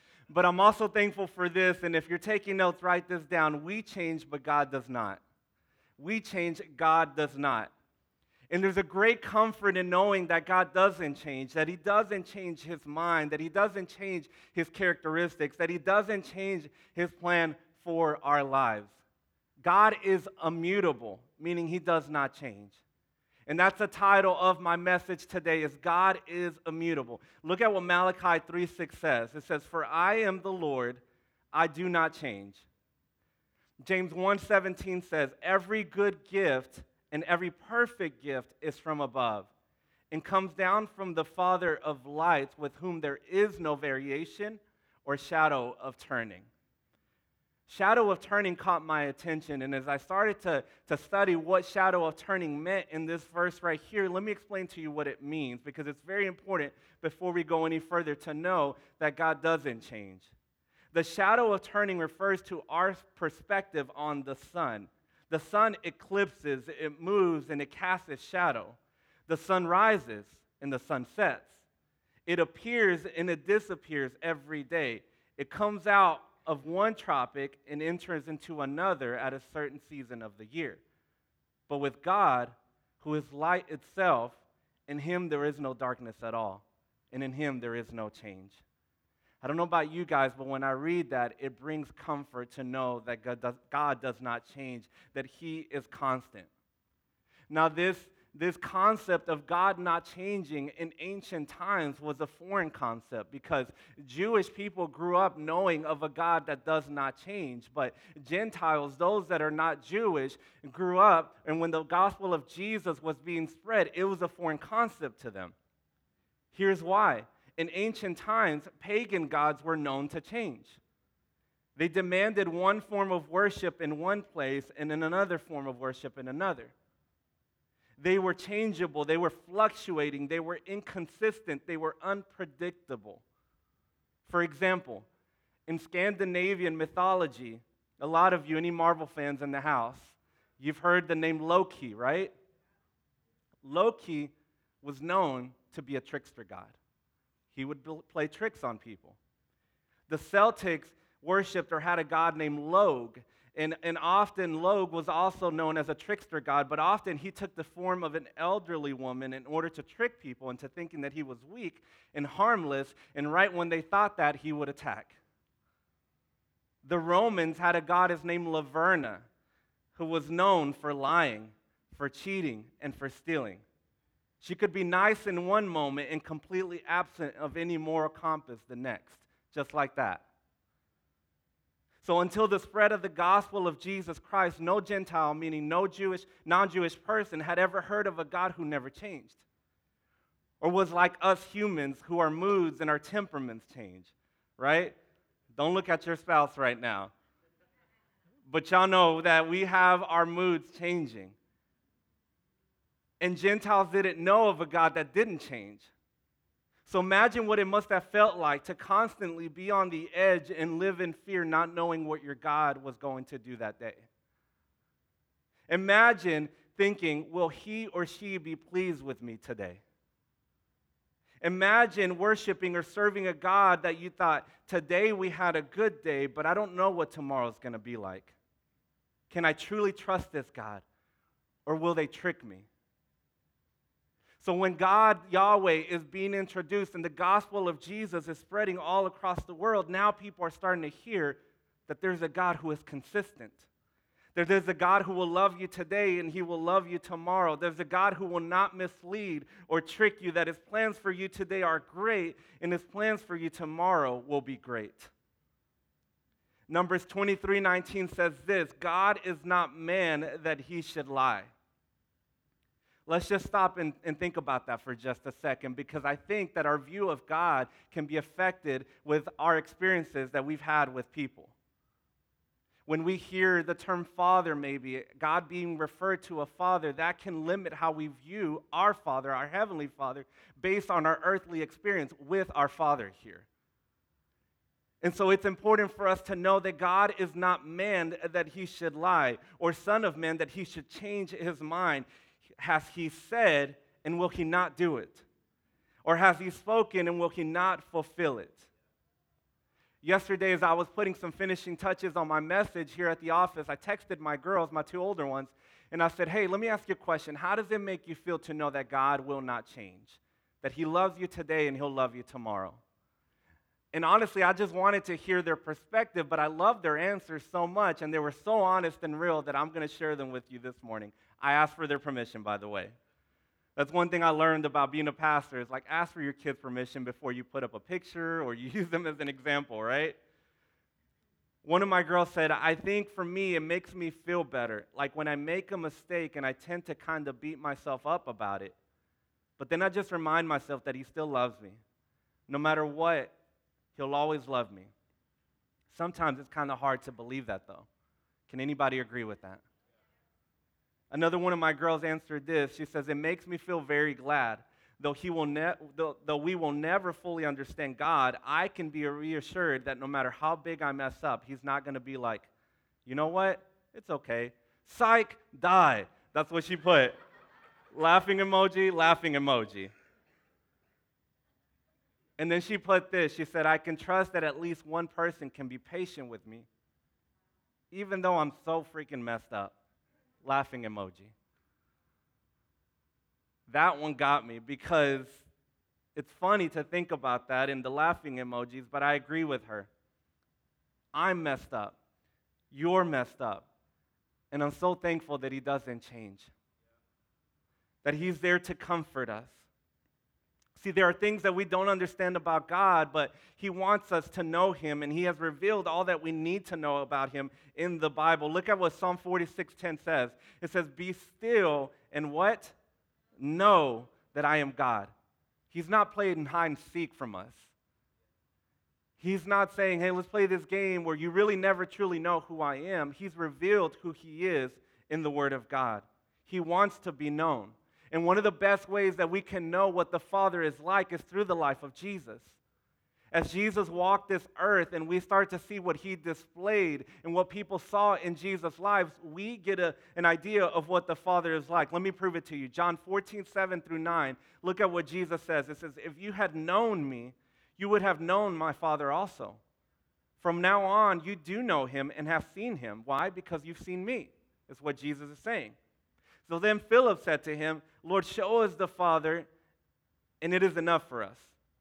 But I'm also thankful for this. And if you're taking notes, write this down. We change, but God does not. We change, God does not. And there's a great comfort in knowing that God doesn't change, that He doesn't change His mind, that He doesn't change His characteristics, that He doesn't change His plan for our lives. God is immutable, meaning He does not change. And that's the title of my message today is God is immutable. Look at what Malachi 3:6 says. It says, "For I am the Lord, I do not change." James 1:17 says, "Every good gift and every perfect gift is from above and comes down from the Father of lights, with whom there is no variation or shadow of turning. Shadow of turning caught my attention, and as I started to, to study what shadow of turning meant in this verse right here, let me explain to you what it means because it's very important before we go any further to know that God doesn't change. The shadow of turning refers to our perspective on the sun. The sun eclipses, it moves, and it casts its shadow. The sun rises and the sun sets. It appears and it disappears every day. It comes out of one tropic and enters into another at a certain season of the year. But with God, who is light itself, in him there is no darkness at all, and in him there is no change. I don't know about you guys, but when I read that, it brings comfort to know that God does, God does not change, that He is constant. Now, this, this concept of God not changing in ancient times was a foreign concept because Jewish people grew up knowing of a God that does not change. But Gentiles, those that are not Jewish, grew up, and when the gospel of Jesus was being spread, it was a foreign concept to them. Here's why in ancient times, pagan gods were known to change. They demanded one form of worship in one place and in another form of worship in another. They were changeable, they were fluctuating, they were inconsistent, they were unpredictable. For example, in Scandinavian mythology, a lot of you, any Marvel fans in the house, you've heard the name Loki, right? Loki was known to be a trickster god. He would play tricks on people. The Celtics worshipped or had a god named Log. And, and often Log was also known as a trickster god, but often he took the form of an elderly woman in order to trick people into thinking that he was weak and harmless, and right when they thought that, he would attack. The Romans had a goddess named Laverna, who was known for lying, for cheating, and for stealing. She could be nice in one moment and completely absent of any moral compass the next, just like that. So until the spread of the gospel of Jesus Christ, no Gentile, meaning no Jewish, non-Jewish person, had ever heard of a God who never changed. Or was like us humans who our moods and our temperaments change, right? Don't look at your spouse right now. But y'all know that we have our moods changing. And Gentiles didn't know of a God that didn't change. So imagine what it must have felt like to constantly be on the edge and live in fear, not knowing what your God was going to do that day. Imagine thinking, will he or she be pleased with me today? Imagine worshiping or serving a God that you thought, today we had a good day, but I don't know what tomorrow's going to be like. Can I truly trust this God? Or will they trick me? So when God, Yahweh, is being introduced and the gospel of Jesus is spreading all across the world, now people are starting to hear that there's a God who is consistent. There's a God who will love you today and he will love you tomorrow. There's a God who will not mislead or trick you, that his plans for you today are great and his plans for you tomorrow will be great. Numbers 23 19 says this God is not man that he should lie Let's just stop and, and think about that for just a second because I think that our view of God can be affected with our experiences that we've had with people. When we hear the term father, maybe, God being referred to a father, that can limit how we view our father, our heavenly father, based on our earthly experience with our father here. And so it's important for us to know that God is not man that he should lie, or son of man that he should change his mind has he said and will he not do it? Or has he spoken and will he not fulfill it? Yesterday, as I was putting some finishing touches on my message here at the office, I texted my girls, my two older ones, and I said, Hey, let me ask you a question. How does it make you feel to know that God will not change? That He loves you today and He'll love you tomorrow? And honestly, I just wanted to hear their perspective, but I loved their answers so much, and they were so honest and real that I'm going to share them with you this morning. I asked for their permission, by the way. That's one thing I learned about being a pastor is like ask for your kids' permission before you put up a picture or you use them as an example, right? One of my girls said, I think for me, it makes me feel better. Like when I make a mistake and I tend to kind of beat myself up about it. But then I just remind myself that he still loves me. No matter what, he'll always love me. Sometimes it's kind of hard to believe that, though. Can anybody agree with that? Another one of my girls answered this. She says, It makes me feel very glad. Though, he will ne- though, though we will never fully understand God, I can be reassured that no matter how big I mess up, He's not going to be like, you know what? It's okay. Psych, die. That's what she put. laughing emoji, laughing emoji. And then she put this she said, I can trust that at least one person can be patient with me, even though I'm so freaking messed up laughing emoji. That one got me because it's funny to think about that in the laughing emojis, but I agree with her. I'm messed up. You're messed up. And I'm so thankful that He doesn't change, that He's there to comfort us. See, there are things that we don't understand about God, but He wants us to know Him, and He has revealed all that we need to know about Him in the Bible. Look at what Psalm 46:10 says. It says, "Be still and what? Know that I am God." He's not playing hide and seek from us. He's not saying, "Hey, let's play this game where you really never truly know who I am." He's revealed who He is in the Word of God. He wants to be known. And one of the best ways that we can know what the Father is like is through the life of Jesus. As Jesus walked this earth and we start to see what he displayed and what people saw in Jesus' lives, we get a, an idea of what the Father is like. Let me prove it to you. John 14, 7 through 9. Look at what Jesus says. It says, If you had known me, you would have known my Father also. From now on, you do know him and have seen him. Why? Because you've seen me, is what Jesus is saying. So then Philip said to him, Lord, show us the Father, and it is enough for us.